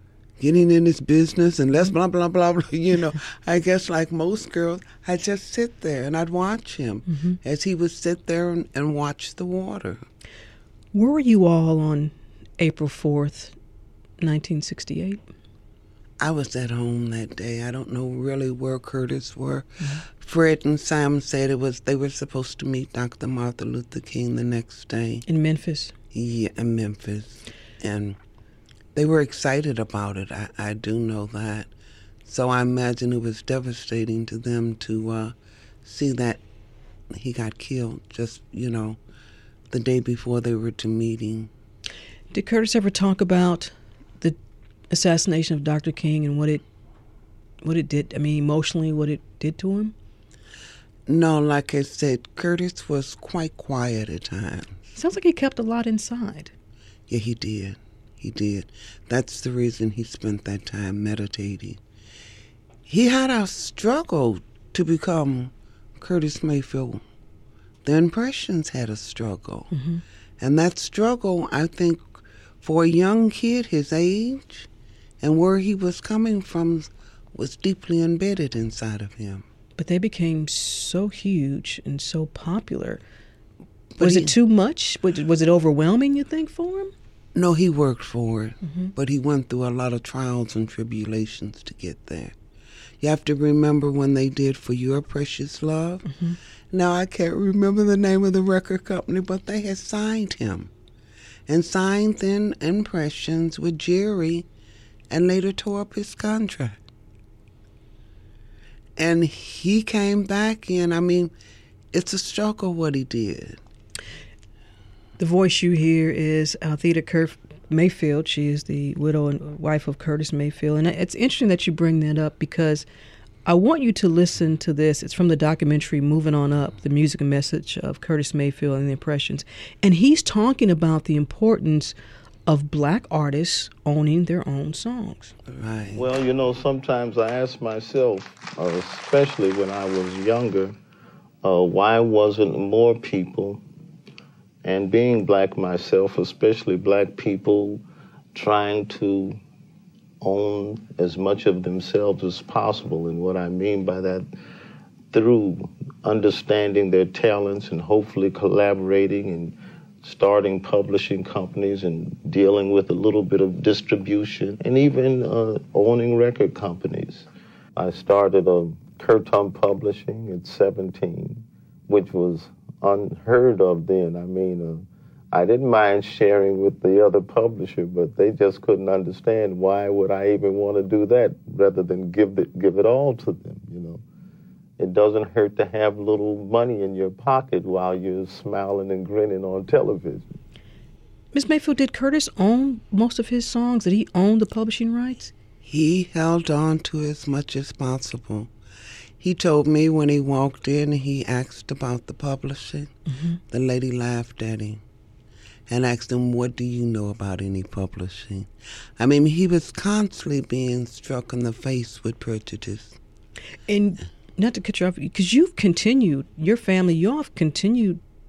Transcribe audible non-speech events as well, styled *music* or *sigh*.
getting in this business and let's blah blah blah blah. *laughs* You know, I guess like most girls, I just sit there and I'd watch him mm-hmm. as he would sit there and, and watch the water. Where were you all on April 4th, 1968? I was at home that day. I don't know really where Curtis were. Mm-hmm. Fred and Sam said it was they were supposed to meet Dr. Martin Luther King the next day. In Memphis? Yeah, in Memphis. And they were excited about it. I, I do know that. So I imagine it was devastating to them to uh, see that he got killed just, you know, the day before they were to meeting. Did Curtis ever talk about the assassination of Dr. King and what it what it did? I mean, emotionally, what it did to him? No, like I said, Curtis was quite quiet at times. Sounds like he kept a lot inside. Yeah, he did. He did. That's the reason he spent that time meditating. He had a struggle to become Curtis Mayfield. The Impressions had a struggle. Mm-hmm. And that struggle, I think, for a young kid his age and where he was coming from was deeply embedded inside of him. But they became so huge and so popular. But was he- it too much? Was it overwhelming, you think, for him? No, he worked for it, mm-hmm. but he went through a lot of trials and tribulations to get there. You have to remember when they did For Your Precious Love. Mm-hmm. Now, I can't remember the name of the record company, but they had signed him and signed then Impressions with Jerry and later tore up his contract. And he came back in. I mean, it's a struggle what he did. The voice you hear is Altheida Kerr Mayfield. She is the widow and wife of Curtis Mayfield. And it's interesting that you bring that up because I want you to listen to this. It's from the documentary Moving On Up, the music and message of Curtis Mayfield and the Impressions. And he's talking about the importance of black artists owning their own songs. Right. Well, you know, sometimes I ask myself, uh, especially when I was younger, uh, why wasn't more people And being black myself, especially black people trying to own as much of themselves as possible. And what I mean by that, through understanding their talents and hopefully collaborating and starting publishing companies and dealing with a little bit of distribution and even uh, owning record companies. I started a Curtom Publishing at 17, which was unheard of then. I mean, uh, I didn't mind sharing with the other publisher, but they just couldn't understand why would I even want to do that rather than give it give it all to them, you know. It doesn't hurt to have little money in your pocket while you're smiling and grinning on television. Miss Mayfield, did Curtis own most of his songs? Did he own the publishing rights? He held on to as much as possible. He told me when he walked in, he asked about the publishing. Mm-hmm. The lady laughed at him and asked him, What do you know about any publishing? I mean, he was constantly being struck in the face with prejudice. And not to cut you off, because you've continued, your family, y'all have continued